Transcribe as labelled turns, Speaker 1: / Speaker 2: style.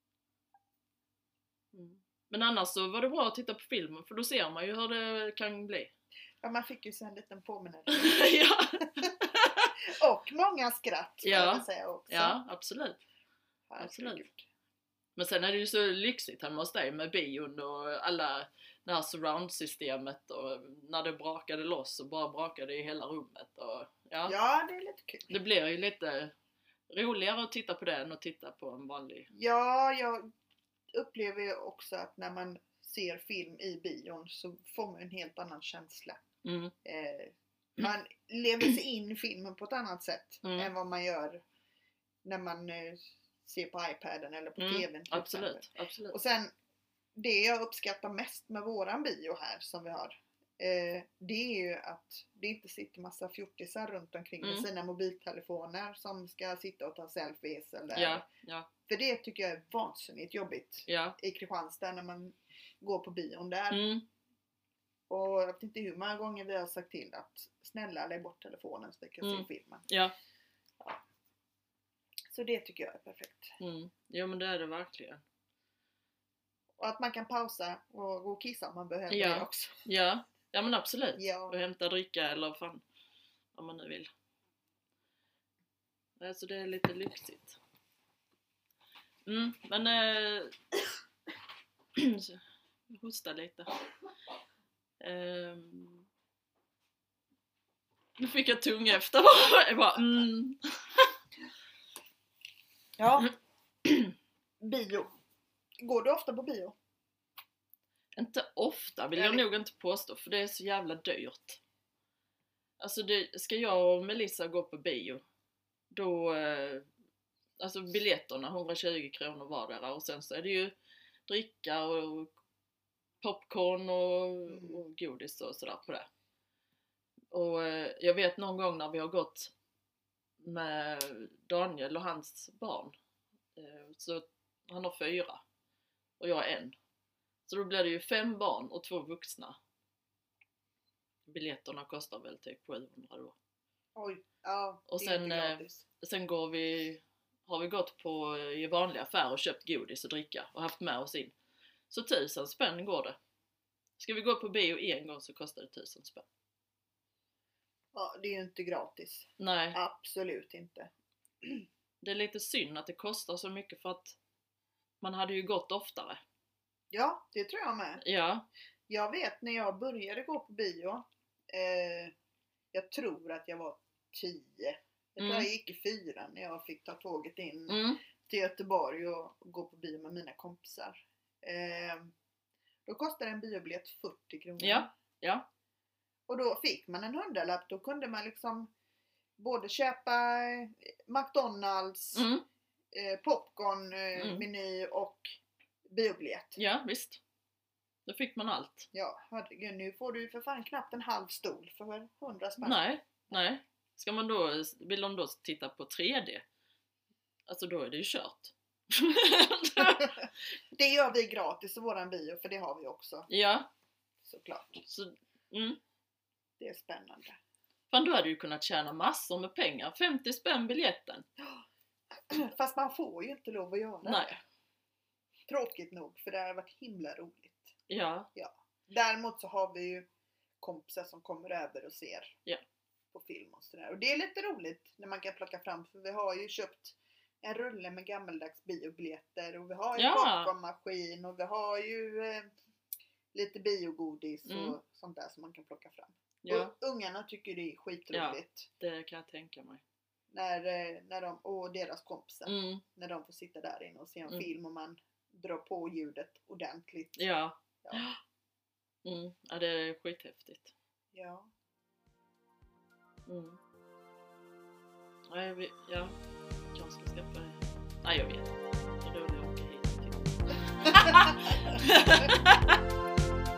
Speaker 1: Men annars så var det bra att titta på filmen för då ser man ju hur det kan bli.
Speaker 2: Ja, man fick ju så en liten påminnelse.
Speaker 1: ja,
Speaker 2: Och många skratt får
Speaker 1: Ja.
Speaker 2: jag säga också.
Speaker 1: ja, absolut.
Speaker 2: Herregud.
Speaker 1: absolut. Men sen är det ju så lyxigt hemma hos dig med bion och alla det här surround-systemet och när det brakade loss och bara brakade i hela rummet och ja.
Speaker 2: Ja, det är lite kul.
Speaker 1: Det blir ju lite roligare att titta på det än att titta på en vanlig...
Speaker 2: Ja, jag upplever ju också att när man ser film i bion så får man en helt annan känsla.
Speaker 1: Mm.
Speaker 2: Eh, man lever sig in i filmen på ett annat sätt
Speaker 1: Mm.
Speaker 2: än vad man gör när man eh, ser på iPaden eller på
Speaker 1: Mm,
Speaker 2: TVn. till exempel.
Speaker 1: Absolut, absolut.
Speaker 2: Och sen, det jag uppskattar mest med våran bio här som vi har, eh, det är ju att det inte sitter massa fjortisar runt omkring
Speaker 1: Mm.
Speaker 2: med sina mobiltelefoner som ska sitta och ta selfies eller
Speaker 1: Ja, ja,
Speaker 2: för det tycker jag är vansinnigt jobbigt
Speaker 1: ja.
Speaker 2: i Kristianstad när man går på bion där.
Speaker 1: Mm.
Speaker 2: Och jag vet inte hur många gånger vi har sagt till att snälla lägg bort telefonen så vi kan
Speaker 1: Mm.
Speaker 2: se filmen.
Speaker 1: Ja.
Speaker 2: Så det tycker jag är perfekt.
Speaker 1: Mm. Jo men det är det verkligen.
Speaker 2: Och att man kan pausa och gå och kissa om man behöver
Speaker 1: Ja.
Speaker 2: det också.
Speaker 1: Ja, ja men absolut.
Speaker 2: Ja.
Speaker 1: Och hämta dricka eller fan vad man nu vill. Alltså det är lite lyxigt. Mm, men... Eh, så, jag hostar lite. Ehm, nu fick jag tunga efter bara. Jag bara mm.
Speaker 2: ja. bio. Går du ofta på bio?
Speaker 1: Inte ofta vill jag nog inte påstå för det är så jävla dyrt. Alltså det, ska jag och Melissa gå på bio då, eh, alltså biljetterna 120 kronor vardera och sen så är det ju dricka och popcorn och,
Speaker 2: Mm.
Speaker 1: och godis och sådär på det. Och eh, jag vet någon gång när vi har gått med Daniel och hans barn, eh, så han har fyra och jag är en. Så då blir det ju fem barn och två vuxna. Biljetterna kostar väl typ 700 då.
Speaker 2: Oj. Ja,
Speaker 1: Och
Speaker 2: det är
Speaker 1: sen,
Speaker 2: inte
Speaker 1: eh,
Speaker 2: gratis.
Speaker 1: Sen går vi har vi gått på eh, i vanliga affärer och köpt godis och dricka och haft med oss in. Så tusen spänn går det. Ska vi gå på bio en gång så kostar det tusen spänn.
Speaker 2: Ja, det är ju inte gratis.
Speaker 1: Nej,
Speaker 2: Absolut inte.
Speaker 1: det är lite synd att det kostar så mycket för att man hade ju gått oftare.
Speaker 2: Ja, det tror jag med.
Speaker 1: Ja,
Speaker 2: Jag vet när jag började gå på bio. Eh, jag tror att jag var 10. Jag tror
Speaker 1: Mm.
Speaker 2: jag gick i fyran när jag fick ta tåget in
Speaker 1: mm,
Speaker 2: till Göteborg och gå på bio med mina kompisar. Eh, då kostade en biobiljett 40 kronor.
Speaker 1: Ja, ja.
Speaker 2: Och då fick man en hundralapp. Då kunde man liksom både köpa eh, McDonalds,
Speaker 1: mm,
Speaker 2: eh, popcornmeny eh,
Speaker 1: Mm.
Speaker 2: meny och biobiljett.
Speaker 1: ja visst. Då fick man allt.
Speaker 2: Ja, herregud, nu får du ju för fan knappt en halv stol för 100 spänn.
Speaker 1: Nej, nej. Ska man då, vill de då titta på 3D? Alltså då är det ju kört.
Speaker 2: Det gör vi gratis i våran bio, för det har vi också
Speaker 1: ja,
Speaker 2: såklart.
Speaker 1: så, mm.
Speaker 2: Det är spännande.
Speaker 1: Fan, du hade ju kunnat tjäna massor med pengar. 50 spänn biljetten.
Speaker 2: Fast man får ju inte lov att göra det.
Speaker 1: Nej.
Speaker 2: Tråkigt nog, för det har varit himla roligt.
Speaker 1: Ja,
Speaker 2: Däremot så har vi ju kompisar som kommer över och ser
Speaker 1: Ja.
Speaker 2: på film och sådär. Och det är lite roligt när man kan plocka fram, för vi har ju köpt en rulle med gammaldags biobiljetter och vi har ju
Speaker 1: Ja.
Speaker 2: popcornmaskin och vi har ju eh, lite biogodis
Speaker 1: Mm.
Speaker 2: och sånt där som man kan plocka fram.
Speaker 1: ja,
Speaker 2: Och ungarna tycker det är skitroligt
Speaker 1: det kan jag tänka mig.
Speaker 2: när, eh, när de, och deras kompisar
Speaker 1: Mm,
Speaker 2: när de får sitta där inne och se en
Speaker 1: Mm.
Speaker 2: film och man drar på ljudet ordentligt.
Speaker 1: ja.
Speaker 2: Ja.
Speaker 1: Mm, ja, det är skithäftigt.
Speaker 2: Ja.
Speaker 1: Mm. Ja, jag vet, ja, kanske ska skaffa... Nej, jag vet inte. Det är roligt att åka hit. till-